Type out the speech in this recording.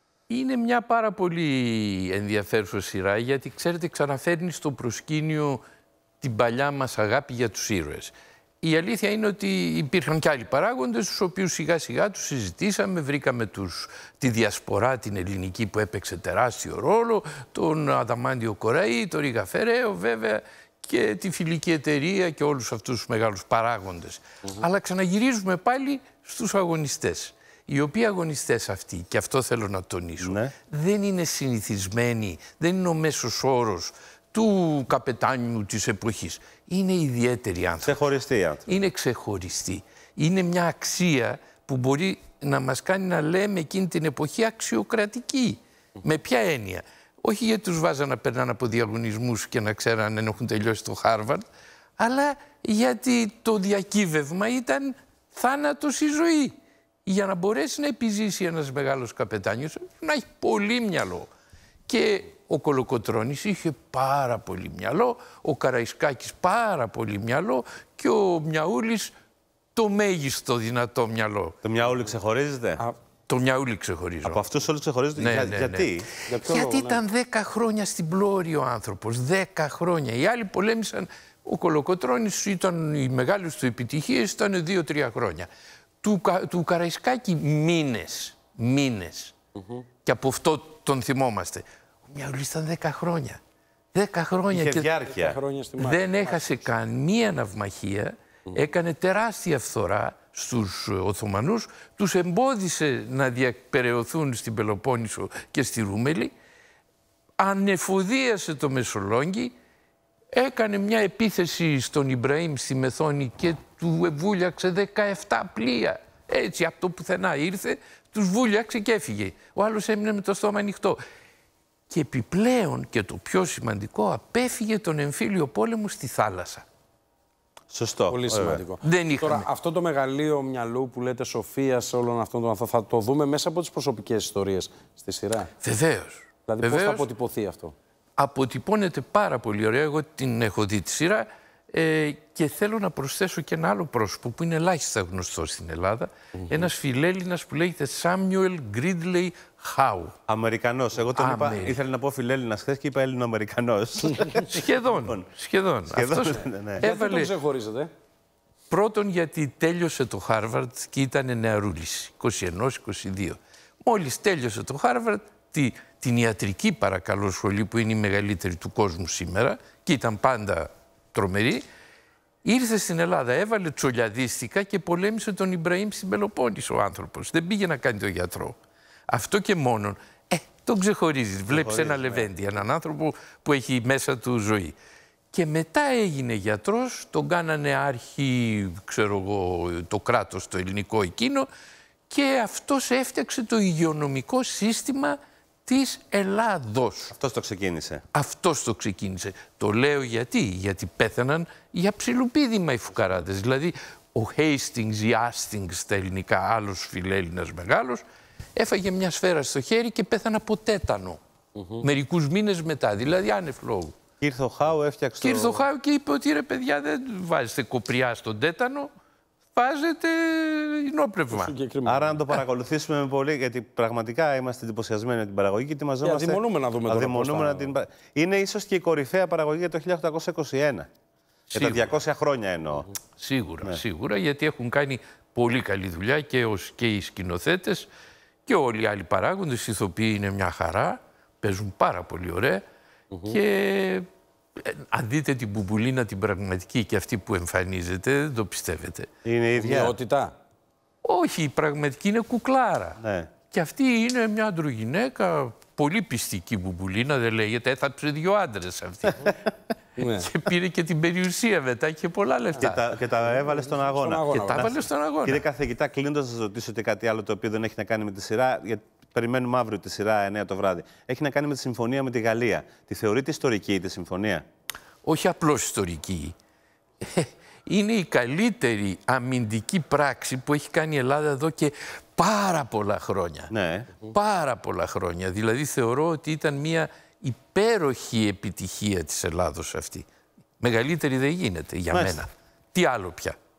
Είναι μια πάρα πολύ ενδιαφέρουσα σειρά, γιατί ξέρετε ξαναφέρνει στο προσκήνιο την παλιά μας αγάπη για τους ήρωες. Η αλήθεια είναι ότι υπήρχαν και άλλοι παράγοντες, τους οποίους σιγά σιγά τους συζητήσαμε, βρήκαμε τους, τη διασπορά την ελληνική που έπαιξε τεράστιο ρόλο, τον Αδαμάντιο Κοραή, τον Ρίγα Φεραίο βέβαια και τη φιλική εταιρεία και όλους αυτούς τους μεγάλους παράγοντες. Αλλά ξαναγυρίζουμε πάλι στους αγωνιστές. Οι οποίοι αγωνιστές αυτοί, και αυτό θέλω να τονίσω, ναι. δεν είναι συνηθισμένοι, δεν είναι ο μέσος όρος του καπετάνιου της εποχής. Είναι ιδιαίτεροι άνθρωποι. Ξεχωριστοί άνθρωποι. Είναι ξεχωριστοί. Είναι μια αξία που μπορεί να μας κάνει να λέμε εκείνη την εποχή αξιοκρατική. Με ποια έννοια; Όχι γιατί τους βάζαν να περνάνε από διαγωνισμούς και να ξέραν αν έχουν τελειώσει το Χάρβαρντ, αλλά γιατί το διακύβευμα ήταν θάνατος η ζωή. Για να μπορέσει να επιζήσει ένας μεγάλος καπετάνιος, να έχει πολύ μυαλό. Και ο Κολοκοτρώνης είχε πάρα πολύ μυαλό, ο Καραϊσκάκης πάρα πολύ μυαλό και ο Μιαούλης το μέγιστο δυνατό μυαλό. Το Μιαούλη ξεχωρίζεται; Α, το Μιαούλη ξεχωρίζω. Από αυτούς όλους ξεχωρίζονται; Ναι, ναι, ναι. Γιατί; Για γιατί ήταν 10 χρόνια στην πλώρη ο άνθρωπος. 10 χρόνια. Οι άλλοι πολέμησαν. Ο Κολοκοτρώνης ήταν οι μεγάλες του επιτυχίες, ήταν 2-3 χρόνια. Του, του Καραϊσκάκη μήνες. Μήνες. Και από αυτό τον θυμόμαστε. Μια ήταν 10 χρόνια. 10 χρόνια Είχε και διάρκεια. Χρόνια στη δεν έχασε καμία ναυμαχία, έκανε τεράστια φθορά στους Οθωμανούς, τους εμπόδισε να διαπεραιωθούν στην Πελοπόννησο και στη Ρούμελη, ανεφοδίασε το Μεσολόγγι, έκανε μια επίθεση στον Ιμπραήμ στη Μεθόνη και του βούλιαξε 17 πλοία. Έτσι, από το πουθενά ήρθε, τους βούλιαξε και έφυγε. Ο άλλος έμεινε με το στόμα ανοιχτό και επιπλέον και το πιο σημαντικό απέφυγε τον εμφύλιο πόλεμο στη θάλασσα. Σωστό. Πολύ σημαντικό. Δεν είχαμε. Τώρα, αυτό το μεγαλείο μυαλού που λέτε σοφία σε όλων αυτών των ανθρώπων, θα το δούμε μέσα από τις προσωπικές ιστορίες στη σειρά; Βεβαίως. Δηλαδή, πώς θα αποτυπωθεί αυτό; Αποτυπώνεται πάρα πολύ ωραία. Εγώ την έχω δει τη σειρά. Ε, και θέλω να προσθέσω και ένα άλλο πρόσωπο που είναι ελάχιστα γνωστό στην Ελλάδα. Mm -hmm. Ένας φιλέλληνας που λέγεται Samuel Gridley Howe. Αμερικανός. Εγώ τον είπα, ήθελα να πω φιλέλληνας χθες και είπα Έλληνο-Αμερικανός. σχεδόν. Λοιπόν, σχεδόν. σχεδόν. Αυτός ναι, ναι. Έβαλε... τον ξεχωρίζετε; Πρώτον γιατί τέλειωσε το Χάρβαρτ και ήταν νεαρούλης, 21-22. Μόλις τέλειωσε το Χάρβαρτ, τη, την ιατρική παρακαλώ σχολή που είναι η μεγαλύτερη του κόσμου σήμερα και ήταν πάντα τρομερή, ήρθε στην Ελλάδα, έβαλε τσολιαδίστικα και πολέμησε τον Ιμπραήμ στην Πελοπόννησο ο άνθρωπος. Δεν πήγε να κάνει τον γιατρό. Αυτό και μόνον, ε, τον ξεχωρίζεις. Βλέπεις ένα ναι. λεβέντι, έναν άνθρωπο που έχει μέσα του ζωή. Και μετά έγινε γιατρός, τον κάνανε άρχη, ξέρω εγώ, το κράτος το ελληνικό εκείνο και αυτός έφτιαξε το υγειονομικό σύστημα της Ελλάδος. Αυτός το ξεκίνησε. Αυτός το ξεκίνησε. Το λέω γιατί, γιατί πέθαναν για ψιλοπίδημα οι φουκαράδες. Δηλαδή ο Hastings ή Άστινγκ στα ελληνικά, άλλος φιλέλληνας μεγάλος, έφαγε μια σφαίρα στο χέρι και πέθανε από τέτανο. Mm -hmm. Μερικούς μήνες μετά, δηλαδή άνευ λόγου. Και ήρθε ο Χάου, έφτιαξε. Και ήρθε ο Χάου και είπε ότι ρε παιδιά δεν βάζετε κοπριά στον τέτανο βάζετε ενόπνευμα. Άρα να το παρακολουθήσουμε με πολύ, γιατί πραγματικά είμαστε εντυπωσιασμένοι με την παραγωγή και ετοιμαζόμαστε. Yeah, αδειμονούμε να δούμε αδειμονούμε να την... Είναι ίσως και η κορυφαία παραγωγή για το 1821. Για τα 200 χρόνια εννοώ. Σίγουρα, ναι. σίγουρα, γιατί έχουν κάνει πολύ καλή δουλειά και, ως, και οι σκηνοθέτες και όλοι οι άλλοι παράγοντες. Οι ηθοποιοί είναι μια χαρά, παίζουν πάρα πολύ ωραία και ε, αν δείτε την μπουμπουλίνα την πραγματική και αυτή που εμφανίζεται, δεν το πιστεύετε. Είναι η ίδια; Ποιότητα. Όχι, η πραγματική είναι κουκλάρα. Ναι. Και αυτή είναι μια αντρογυναίκα, πολύ πιστική μπουμπουλίνα, δεν λέγεται, έθαψε δύο άντρες αυτή. Ναι. και πήρε και την περιουσία μετά και πολλά λεφτά. Και τα, και τα έβαλε στον αγώνα. Στον αγώνα. Και τα έβαλε στον αγώνα. Κύριε καθηγητά, κλείνοντας, να σας ρωτήσω και κάτι άλλο το οποίο δεν έχει να κάνει με τη σειρά. Γιατί περιμένουμε αύριο τη σειρά 9 το βράδυ. Έχει να κάνει με τη συμφωνία με τη Γαλλία. Τη θεωρείτε ιστορική τη συμφωνία; Όχι απλώς ιστορική. είναι η καλύτερη αμυντική πράξη που έχει κάνει η Ελλάδα εδώ και πάρα πολλά χρόνια. Ναι. Πάρα πολλά χρόνια. Δηλαδή θεωρώ ότι ήταν μια υπέροχη επιτυχία της Ελλάδος αυτή. Μεγαλύτερη δεν γίνεται για Μάλιστα. μένα. Τι άλλο πια.